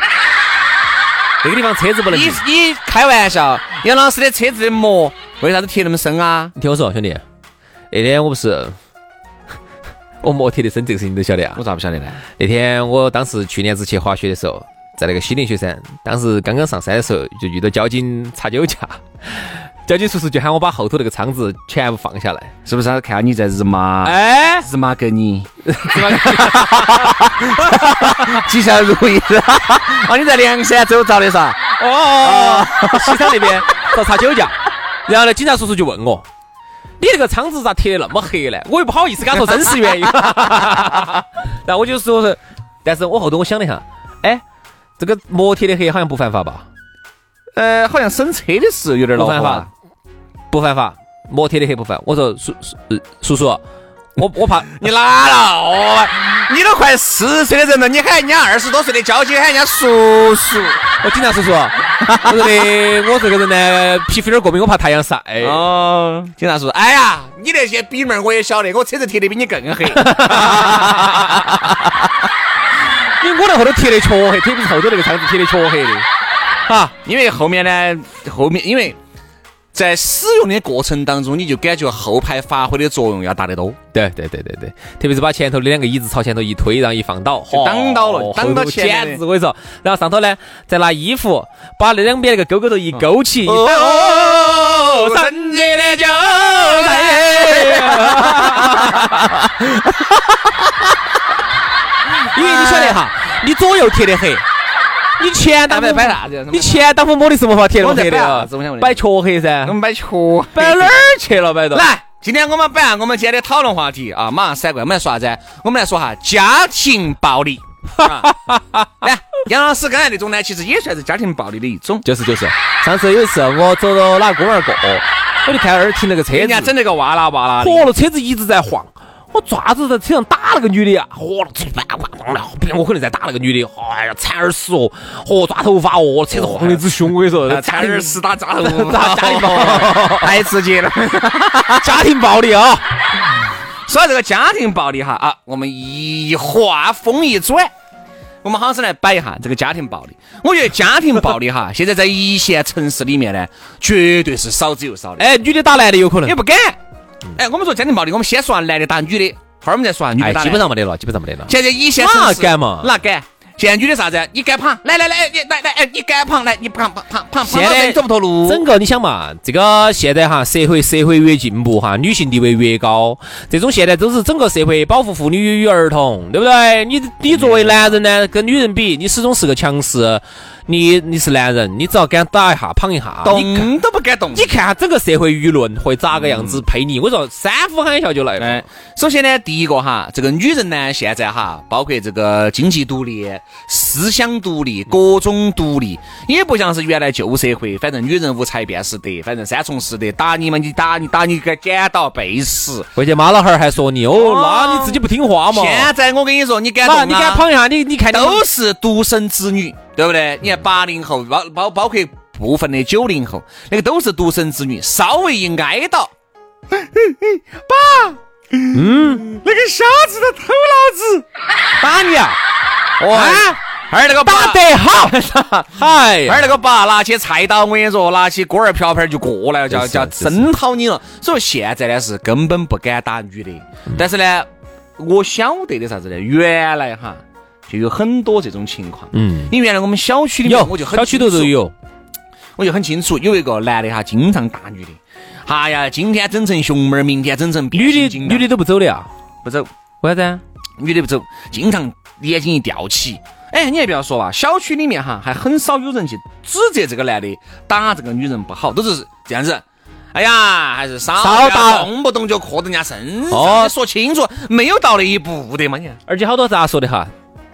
那个地方车子不能你进。你开玩笑，杨老师的车子的膜为啥子贴那么深啊？你听我说，兄弟，那天我不是 我摩铁的身这个事情你都晓得啊我。咋不晓得呢？那天我当时去年子去滑雪的时候，在那个西岭雪山，当时刚刚上山的时候就遇到交警查酒驾，交警叔叔就喊我把后头那个仓子全部放下来。是不是他看到你在日麻？哎，日麻跟你，吉祥如意。 哦，你在梁山走遭的噻？哦，西昌那边到查酒驾，然后呢，警察叔叔就问我。你那个窗子咋贴的那么黑呢？我又不好意思跟他说真实原因，然后我就说是，但是我后头我想了一下，哎，这个膜贴的黑好像不犯法吧？呃，好像审车的时候有点恼不火犯啊法。，不犯法，膜贴的黑不犯。我说叔叔呃叔叔，我我怕你哪闹啊？你都快四十岁的人了，你喊人家二十多岁的交警喊人家叔叔，我警察叔叔，我觉得我这个人呢，皮肤有点过敏，我怕太阳晒。哦，警察叔，哎呀，你那些逼门儿我也晓得，我车子贴的比你更黑。因为我那后头贴的黢黑，贴后头那个窗子贴的黢黑的。啊，因为后面呢，后面因为在使用的过程当中，你就感觉后排发挥的作用要大得多。对对对对对，特别是把前头的两个椅子朝前头一推，然后一放倒，就挡到了哦挡到后头前面简直我跟你说。然后上头呢，再拿衣服把那两边那个沟沟头一勾起，哦，三姐的酒哦 因为你晓得哈，你左右贴的黑，你前挡风摆啥子呀你前挡风玻璃是没法贴那么我在黑的摆啥啊子我想问，嗯你摆黢黑噻我，们摆球，摆哪儿去了摆到？来，今天我们摆下我们今天的讨论话题啊，马上闪过来，我们来说啥子？我们来说哈家庭暴力。啊来，杨老师刚才那种呢，其实也算是家庭暴力的一种。哎就是就是，上次有一次我走到哪个公园儿过，我就看那儿停了个车人子家，整那个哇啦哇啦的，嚯，那车子一直在晃。我爪子在车上打那个女的啊，嚯，我可能在打那个女的，哎呀，惨耳屎哦，嚯，抓头发哦，车子晃哎的之凶，我跟你说，差点儿死打扎头，打家庭暴 力太刺激了。 家庭暴力啊！说到这个家庭暴力哈啊，我们一话锋一转，我们好生来摆一下这个家庭暴力。我觉得家庭暴力哈，现在在一线城市里面呢，绝对是少之又少的，哎，女的打男的有可能也，不敢。哎，我们说家庭暴力，我们先说下男的打女的，后儿我们再说下女的哎，打基男本上没的。得了，基本上没得了。现在一线城市那敢嘛那敢。现在女的啥子？你敢胖？来来来，你来来，哎，你敢胖？来，你胖胖胖胖现胖到这在你走不脱路。整个你想嘛，这个现在哈，社会社会越进步哈，女性地位越高，这种现在都是整个社会保护妇女与儿童，对不对？你你作为男人呢，跟女人比，你始终是个强势，你你是男人，你只要敢打一下、胖一下，你看动都不敢动。你看下整个社会舆论会咋个样子配你？我说三呼喊一下就来了哎。，首先呢，第一个哈，这个女人呢，现在哈，包括这个经济独立、思想独立、各种独立，也不像是原来旧社会，反正女人无才便是德，反正三从四德，打你嘛，你打你打你个赶到背死。回去妈老汉儿还说你哦，那哦你自己不听话嘛？现在我跟你说，你敢动那啊？你敢胖一下？你你看你都是独生子女，对不对？你看八零后，包包包括部分的九零后，那个都是独生子女，稍微一挨到，爸，嗯，那个瞎子他偷老子，打你啊！ 哇、二那个爸打得好！ 哎呀二那个爸拿起菜刀，我跟你说，拿起锅儿瓢盆儿就过来了，叫真是叫真是征讨你了。所以现在呢是根本不敢打女的，但是呢，我晓得的啥子呢？原来哈就有很多这种情况。嗯你原来我们小区里面我就很小区头清都楚，有，我就很清楚，有一个男的哈，经常打女的。哎呀，今天整成熊猫儿，明天整成变女形的金女刚的都不走的啊？不走，为啥子？女的不走，经常眼睛一吊起。哎，你还不要说吧，小区里面哈还很少有人去指责这个男的打这个女人不好，都是这样子。哎呀，还是少少打打，动不动就磕人家身上，哦你说清楚，没有到那一步的嘛你。而且好多咋说的哈？